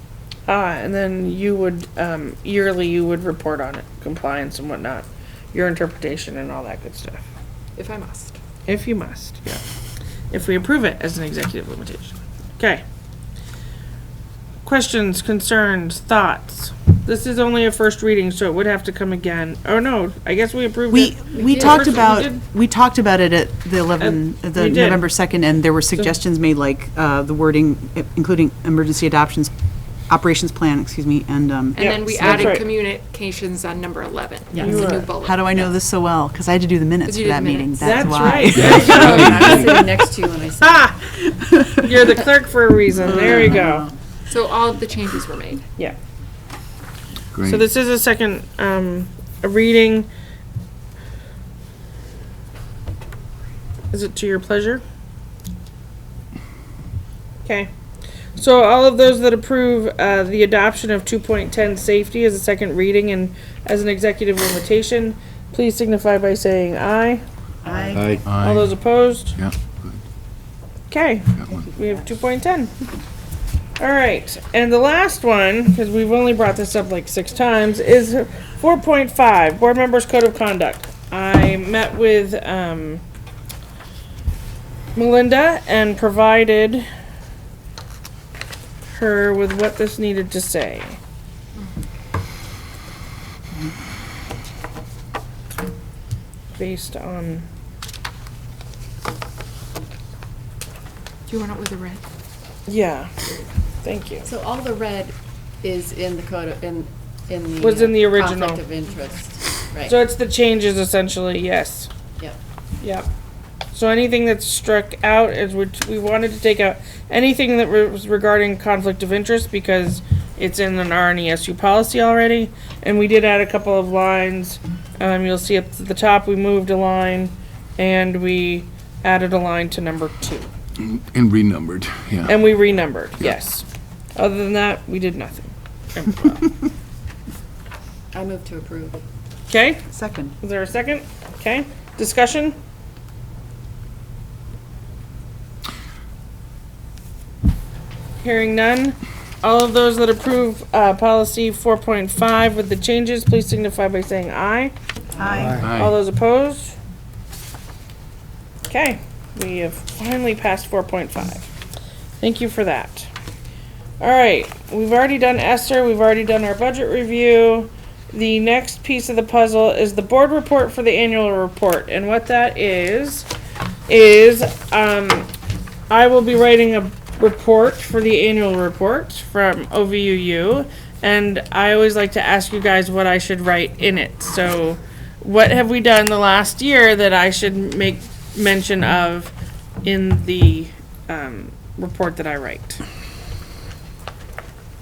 Ah, and then you would, um, yearly you would report on it, compliance and whatnot, your interpretation and all that good stuff, If I must. if you must, yeah. If we approve it as an executive limitation. Okay. Questions, concerns, thoughts? This is only a first reading, so it would have to come again. Oh, no, I guess we approved We, it. we did. talked First we about, did. we talked about it at the 11, Uh, the we did. November 2nd, and there were suggestions made, like, uh, the wording, i- including emergency adoptions, operations plan, excuse me, and, um, And then Yep, we that's added right. communications on number 11. Yes. It's a new Right. bullet. how do I know this so well? Because I had to do the minutes 'Cause for you did that meeting, minutes. that's That's why. right. I was sitting next to you when I said, You're the clerk for a reason. There you Uh-huh. go. So all of the changes were made. Yeah. So Great. this is a second, um, a reading. Is it to your pleasure? Okay. So all of those that approve, uh, the adoption of two point ten safety as a second reading and as an executive limitation, please signify by saying aye. I Aye. All those opposed? Yeah, Okay, that one. we have two point ten. All right, and the last one, because we've only brought this up like six times, is four point five, board members' code of conduct. I met with, um, Melinda and provided her with what this needed to say. Based on, Do you want it with a red? yeah, thank you. So all the red is in the code, of- in, in the. Was in the uh, original. Conflict of interest, right. So it's the changes essentially, yes. Yep. Yep. So anything that's struck out is which we wanted to take out, anything that re- was regarding conflict of interest because it's in an RNESU policy already. And we did add a couple of lines. Um, you'll see up at the top, we moved a line and we added a line to number two. And renumbered, yeah. And we renumbered, yes. Other than that, we did nothing. I move to approve. Okay? Second. Is there a second? Okay. Discussion? Hearing none. All of those that approve uh, policy 4.5 with the changes, please signify by saying aye. All Aye. those opposed? Okay, we have finally passed 4.5. Thank you for that. All right, we've already done Esther, we've already done our budget review. The next piece of the puzzle is the board report for the annual report, and what that is, is, um, I will be writing a report for the annual report from OVUU, and I always like to ask you guys what I should write in it, so what have we done the last year that I should make mention of in the, um, report that I write?